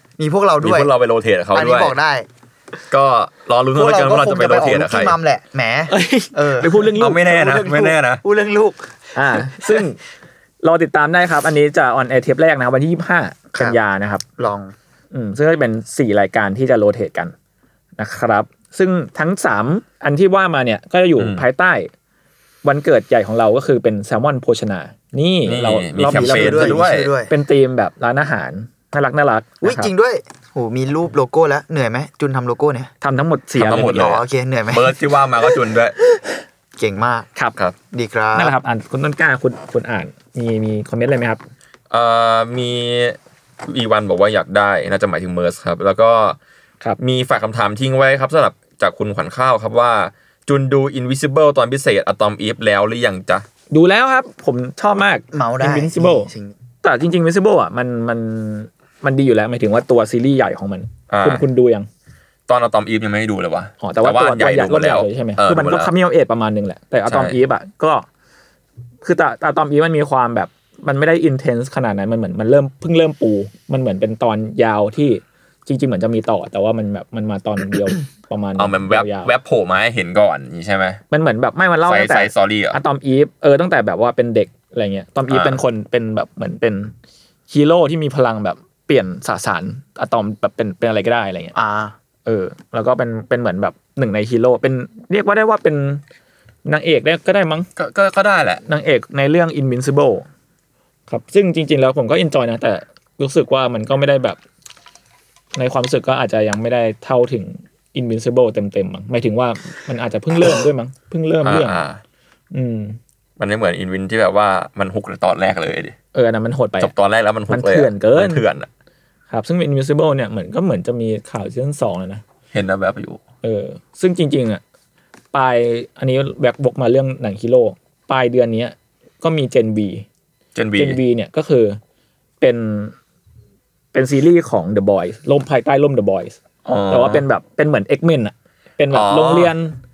มีพวกเรา มี ด้วย คนเราไปโรเทตกับเขา อัน ด้ นี้ วย บอกได้ ก็รอรุ้น พวก กันแล้ว เรา กันว่าเราก็คง จะไป จะ โร ไปออ เท ก ต ลู กับ ก ใคร ที่มัมแหละ แหม เอ้ย เออ ไปพูดเรื่องลู เอา ก ไม่แน่นะไม่แน่นะ พูดเรื่องลูก อ่า ซึ่งรอติดตามได้ครับ อันนี้จะออนแอร์เทปแรกนะครับวันที่ยี่สิบห้า ครับ กันยานะครับ ลอง อืมซึ่งก็จะเป็นสี่รายการที่จะโรเตทกันนะครับ ซึ่งทั้งสามอันที่ว่ามาเนี่ยก็จะอยู่ อืม ภายใต้ วันเกิดใหญ่ของเราก็คือเป็นแซลมอนโภชนา นี่ นี่ เรา มี เรา แคมเปญ เรา ด้วย มีชื่อด้วย เป็นธีมแบบร้านอาหารน่ารักน่ารัก อุ้ย นะครับ จริงด้วยโหมีรูปโลโก้แล้ว เหนื่อยไหม จุนทำโลโก้เนี่ย ทำทั้งหมดสี่ ทำทั้งหมด อัน นื่ อ๋ อ อย โอเคเหนื่อยไหม เบิร์ดที่ว่ามาก็จุนด้วย เก่งมาก ครับ ครับ ดีครับ นั่นแหละครับอ่านคุณต้นกล้าคุณคุณอ่าน มีมีคอมเมนต์อะไรไหมครับ เอ่อมีอีวันบอกว่าอยากได้น่าจะหมายถึงเมอร์สครับ แล้วก็ ครับ มีฝากคำถามทิ้งไว้ครับสำหรับจากคุณขวัญข้าวครับว่า จุนดู Invisible ตอนพิเศษ Atom Eve แล้วหรือยังจ๊ะ ดูแล้วครับ ผมชอบมาก เมาส์ได้ Invincible จริง แต่จริงๆ Visible อ่ะมันมันมันดีอยู่แล้วหมายถึงว่าตัวซีรีส์ใหญ่ของมัน อ่า คุณคุณดูยัง ตอน Atom Eve ยังไม่ได้ดูเลยวะ อ๋อแต่ว่าตัว อันใหญ่ ตัวใหญ่ ดูหมดแล้ว รอบใหญ่เลยใช่ไหม เออ คือมัน ดูห ก็ ดแล้ว คัมมิ่งเอทประมาณหนึงแหละ แต่อะตอม ใช่ อีฟอ่ะก็ คือแต่อะตอมอีฟมันมีความแบบ มันไม่ได้อินเทนส์ขนาดนั้นมันเหมือนมันเริ่มเพิ่งเริ่มปู มันเหมือนเป็นตอนยาวที่จริง ๆ เหมือนจะมีต่อ แต่ว่ามันแบบมันมาตอนเดียว ประมาณ เอามันแวบ ยาวๆ แวบโผล่มาให้เห็นก่อนอย่างนี้ใช่ไหม มันเหมือนแบบไม่มันเล่า ไซ ตั้ง ไซ แต่ สอรี่อ่ะ อะตอมอีฟเออตั้งแต่แบบว่าเป็นเด็ก อะไรเงี้ยตอมอีฟ อ่า เป็นคนเป็นแบบเหมือนเป็นฮีโร่ที่มีพลังแบบเปลี่ยนสสารอะตอมแบบเป็นเป็นอะไรก็ได้อะไรเงี้ย อ่า เออแล้วก็เป็นเป็นเหมือนแบบหนึ่งในฮีโร่เป็นเรียกว่าได้ว่าเป็นนางเอกได้ก็ได้มั้ง ก็ก็ก็ได้แหละ นางเอกในเรื่อง Invincible ครับซึ่งจริง ๆ แล้วผมก็อินจอยนะ แต่รู้สึกว่ามันก็ไม่ได้แบบ ในความรู้สึกก็อาจจะยังไม่ได้เท่าถึง Invincible เต็มๆมั้งหมายถึงว่ามันอาจจะเพิ่งเริ่มด้วยมั้งเพิ่งเริ่มเรื่อง อ่า อืม ๆมันไม่เหมือนอินวินที่แบบว่ามันฮุกตอนแรกเลยดิ เอออันนั้นมันโหดไป จบตอนแรกแล้วมันฮุกเลมัยนเถื่อนเกิน มัเถื่อนอะ ครับซึ่ง Invincible เนี่ยเหมือนก็เหมือนจะมีข่าวซีซั่นสองแล้วนะ เห็นแล้วแบบอยู่ เออซึ่งจริง ๆ อ่ะ ปลายอันนี้แบกบกมาเรื่องหนังฮีโร่ปลายเดือนเนี้ย ก็มีเจน B เจนบี เจน B เนี่ยก็คือเป็นเป็นซีรีส์ของ The Boys ลมภายใต้ร่ม The Boys อ๋อ แต่ว่าเป็นแบบเป็นเหมือน X-Men อ่ะ เป็นแบ อ๋ บ อ โรงเรียน